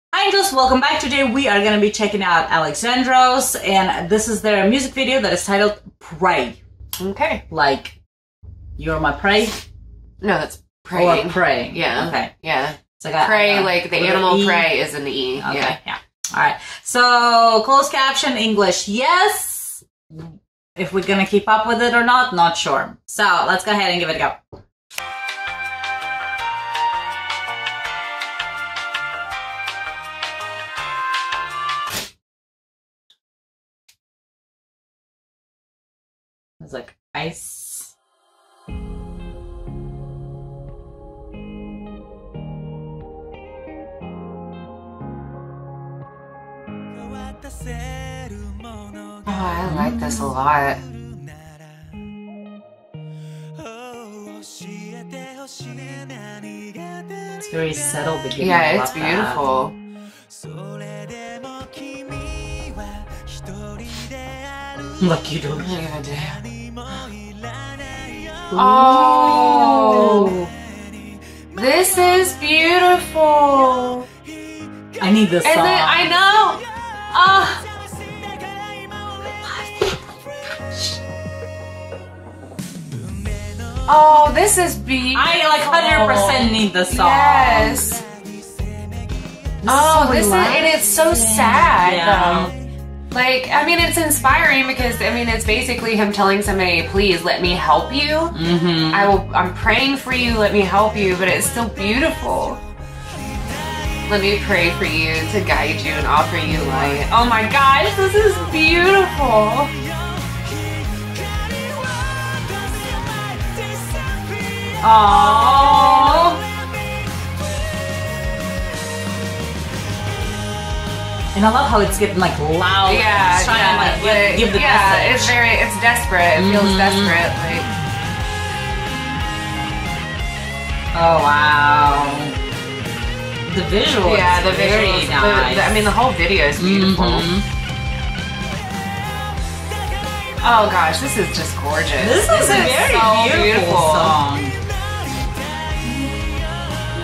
Hi Angels, welcome back. Today we are going to be checking out Alexandros and this is their music video that is titled Pray. Okay. Like, you're my prey? No, that's praying. Or praying. pray. Yeah. Okay. Yeah. So I got, Pray, uh, like the animal E. prey is an E. Okay, Yeah. yeah. All right. So, closed caption English, yes. If we're gonna keep up with it or not, not sure. So, let's go ahead and give it a go. It's like ice. Oh, oh, I like this a lot. It's very subtle beginning. Yeah, it's that. beautiful. Look, you do. Oh, yeah, damn. Oh, this is beautiful. I need this And song. then I know. Ah. Oh, this is beautiful. I like hundred percent need the song. Yes. Oh, so this is, and it's so sad Yeah. though. Like, I mean, it's inspiring because I mean, it's basically him telling somebody, "Please let me help you. Mm-hmm. I will. I'm praying for you. Let me help you." But it's still beautiful. Let me pray for you to guide you and offer you light. Oh my gosh, this is beautiful. Oh. And I love how it's getting like loud. Yeah, it's trying yeah, to like give, give the yeah, message. it's very, it's desperate. It feels Mhm. desperate. Like, oh wow. The visual. yeah, is the very visuals. nice. I mean, the whole video is beautiful. Mhm. Oh gosh, this is just gorgeous. This is a very so beautiful, song.